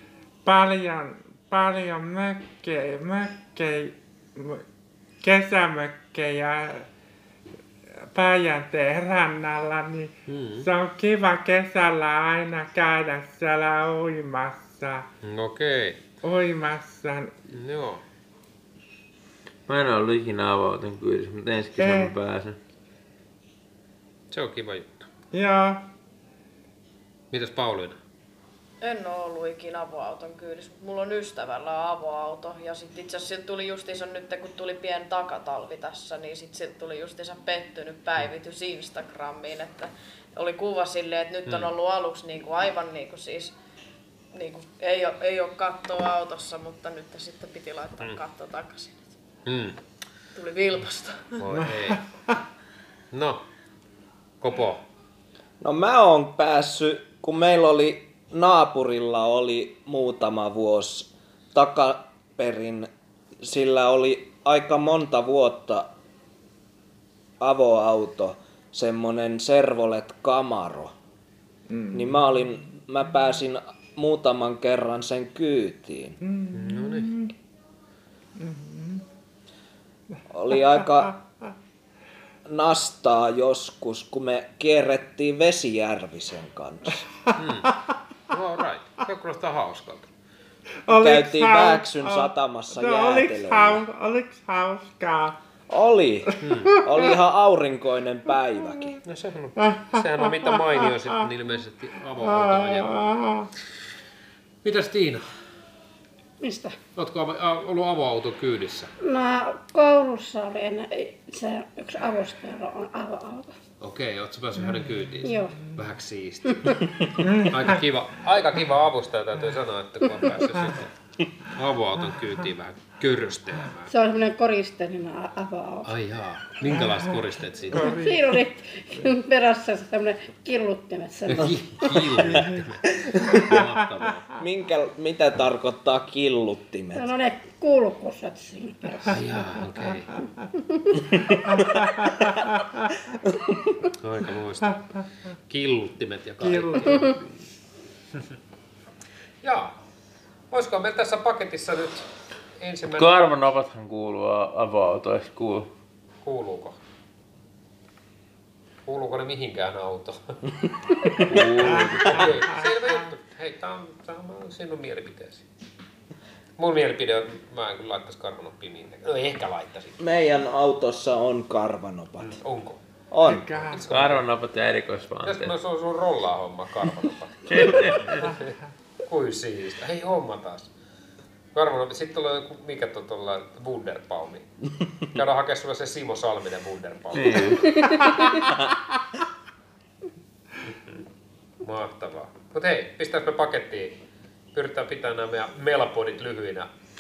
paljon, paljon mökkejä, mökkejä, m- kesämökkejä Päijänteen rannalla, niin Mm. se on kiva kesällä aina käydä siellä uimassa No Okei. Okay. uimassa. Joo. Mä en oo ollut ikinä avautunut kyydissä, mutta ensi kesänä mä Eh. Ei. pääsen. Se on kiva juttu. Joo, Mitäs Pauliina? En ole ollut ikinä avoauton kyydissä, mutta mulla on ystävällä avoauto. Ja sitten itse asiassa siltä tuli justiinsa nyt, kun tuli pieni takatalvi tässä, niin sitten siltä tuli justiinsa pettynyt päivitys Instagramiin, että oli kuva silleen, että nyt on ollut aluksi niinku aivan niinku siis niinku, ei, ole, ei ole kattoa autossa, mutta nyt sitten piti laittaa katto takaisin. Mm. Tuli vilpasta. Voi ei. No, Kopo. No mä oon päässyt, kun meillä oli naapurilla oli muutama vuosi takaperin, sillä oli aika monta vuotta avoauto, semmonen Servolet Camaro. Mm. Niin mä, olin, mä pääsin muutaman kerran sen kyytiin. No niin. Oli aika nastaa joskus, kun me kierrettiin Vesijärvisen kanssa. No right. Tämä kuulostaa hauskalta. Käytiin haus- Vääksyn ol- satamassa no, oliks, jäätelöllä. haus, oliks hauskaa? Oli. Oli ihan aurinkoinen päiväkin. No sehän on, sehän on mitä mainio sitten ilmeisesti avoautoajelu. Mitäs Tiina? Mistä? Oletko avo- a- ollut avoauton kyydissä? No koulussa oli ennen se yksi avustajalla on avoauto. Okei, okay, ootko päässyt hänen kyytiin? Joo. Vähäksi siisti. Aika kiva, aika kiva avustaja täytyy sanoa, että kun on päässyt sitten avoauton kyytiin vähän körstelemään. Se on semmoinen koristeinen a- avoauto. Ai jaa, minkälaiset koristeet siitä? Siinä oli perässä semmoinen killuttimet semmoinen. Killettimet. Mahtavaa. Minkä, mitä tarkoittaa killuttimet? No ne kulkuset siinä perässä. Ai jaa, okei. Aika muista. Killuttimet ja kaikki. Jaa. Olisiko meillä tässä paketissa nyt ensimmäinen... Karvanopathan kuuluu avautoissa, kuuluu. Kuuluuko? Kuuluuko ne mihinkään autoon? Ei, Selvä juttu. Hei, tää on, tää on sinun mielipiteesi. Mun mielipide on, mä en kyllä laittaisi karvanoppiin mihinkään. No ei ehkä laittaisi. Meidän autossa on karvanopat. Onko? On. Karvanopat ja Pitäisikö erikoisvaanteet. mä sun, sun rollaa homma karvanopat? Kui siistä. Hei homma taas. Karvanopit. Sitten tulee joku, mikä tuo tuolla Wunderbaumi. Käydään hakea sulle se Simo Salminen Wunderbaumi. Niin. Mahtavaa. Mut hei, pistääpä pakettiin. Pyritään pitämään nämä meidän melapodit lyhyinä.